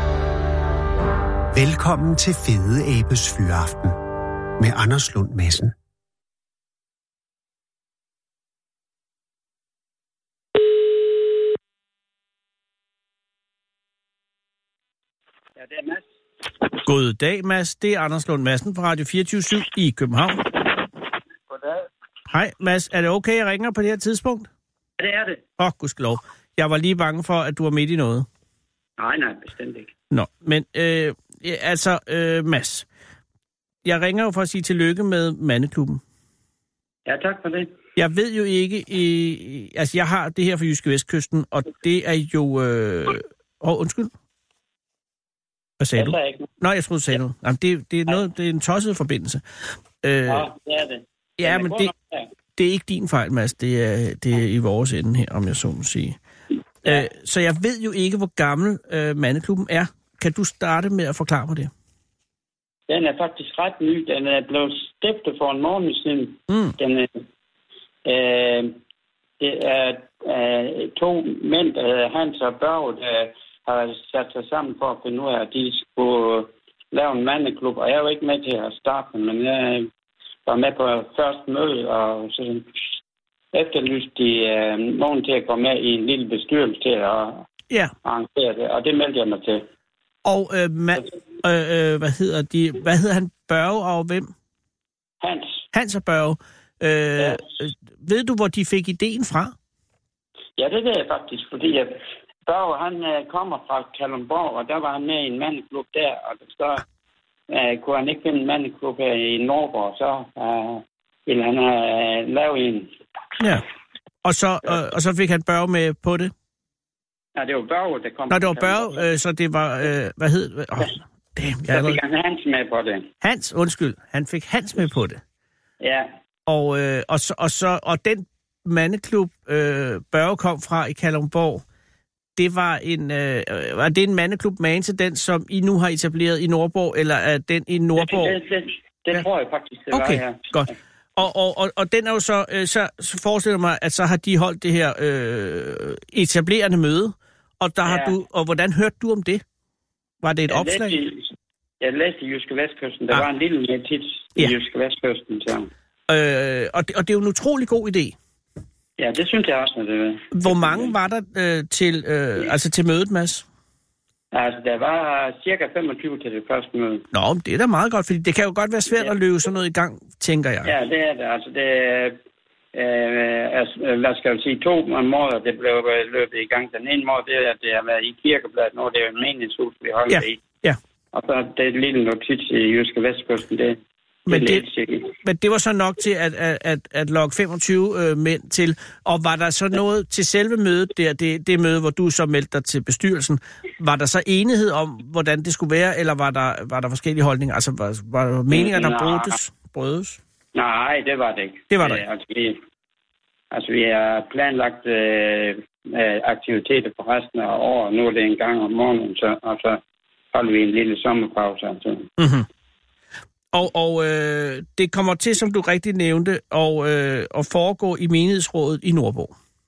24 /7. Velkommen til Fede Abes Fyraften med Anders Lund Madsen. Ja, det er Mads. God dag, Mads. Det er Anders Lund Madsen fra Radio 24 i København. Goddag. Hej, Mads. Er det okay, jeg ringer på det her tidspunkt? Ja, det er det. Åh, oh, gudskelov. Jeg var lige bange for, at du var midt i noget. Nej, nej, bestemt ikke. Nå, men øh, altså, øh, Mads. Jeg ringer jo for at sige tillykke med mandeklubben. Ja, tak for det. Jeg ved jo ikke, øh, altså jeg har det her fra Jyske Vestkysten, og det er jo... Øh, åh, oh, undskyld. Hvad sagde Jeg du? sagde ikke noget. Nå, jeg troede, du sagde ja. noget. Jamen, det, det, er noget, det er en tosset forbindelse. Øh, Ja, det er det. ja, er men god det, nok, ja. det er ikke din fejl, Mads. Det er, det er i vores ende her, om jeg så må sige. Øh, så jeg ved jo ikke, hvor gammel øh, mandeklubben er. Kan du starte med at forklare mig det? Den er faktisk ret ny. Den er blevet stiftet for en måned siden. Mm. Den er, øh, det er øh, to mænd, der hedder Hans og Børge, der har sat sig sammen for at finde ud af, at de skulle lave en mandeklub. Og jeg var ikke med til at starte den, men jeg øh, var med på første møde, og så efterlyste de øh, nogen til at gå med i en lille bestyrelse til at Ja, arrangere det, og det meldte jeg mig til. og øh, ma- øh, øh, hvad hedder de? Hvad hedder han? Børge og hvem? Hans, Hans og Børge. Øh, Ja. øh, Ved du, hvor de fik ideen fra? Ja, det ved jeg faktisk, fordi at Børge, han øh, kommer fra Kalundborg, og der var han med i en mandeklub der, og så øh, kunne han ikke finde en mandeklub her i Norge, og så øh, ville han øh, lave en. Ja. Og så, øh, og så fik han Børge med på det? Nej, det var Børge, der kom. Nå, det var fra Kalundborg. Børge, øh, så det var... Øh, hvad hed... Åh, oh, damn, jeg er Så allerede... fik han Hans med på det. Hans, undskyld. Han fik Hans med på det. Ja, Og, øh, og, så, og, så, og den mandeklub, øh, Børge kom fra i Kalundborg, det var en, øh, var det en mandeklub magen til den, som I nu har etableret i Nordborg, eller er den i det, Nordborg? det, det, det Ja. tror jeg faktisk, det var, ja. Okay, godt. Og, og, og, og den er jo så, øh, så, så forestiller jeg mig, at så har de holdt det her øh, etablerende møde, og der ja. har Ja. du, og hvordan hørte du om det? Var det et Jeg opslag? Læste, i- jeg læste i Jyske Vestkysten. Der Ah. var en lille mere tit i Ja. Jyske Vestkysten. Så. Øh, og, det, og det er jo en utrolig god idé. Ja, det synes jeg også, at det var. Hvor mange var der øh, til, øh, altså til mødet, Mads? Altså, der var cirka 25 til det første møde. Nå, men det er da meget godt, fordi det kan jo godt være svært Ja. at løbe sådan noget i gang, tænker jeg. Ja, det er det. Altså, det er, øh, altså, hvad skal jeg sige, to måder, det blev øh, løbet i gang. Den ene måde, det er, at det har været i kirkebladet, nu er det jo en menighed, vi holder Ja, i. ja. Og så er det er lille notits i Jyske Vestkysten, det, Men det, det- læste jeg i. Men det var så nok til at, at, at, at lokke 25 øh, mænd til. Og var der så noget til selve mødet der, det, det møde, hvor du så meldte dig til bestyrelsen, var der så enighed om, hvordan det skulle være, eller var der, var der forskellige holdninger? Altså, var, var der meninger, der Nej. brødes? brødes? Nej, det var det ikke. Det var det Øh, ikke. Altså, vi, altså, vi har planlagt øh, øh, aktiviteter på resten af året. Nu er det en gang om morgenen, så, og så holder vi en lille sommerpause. Altså. Mm-hmm. Og, og øh, det kommer til, som du rigtig nævnte, og, øh, at foregå i menighedsrådet i Nordborg.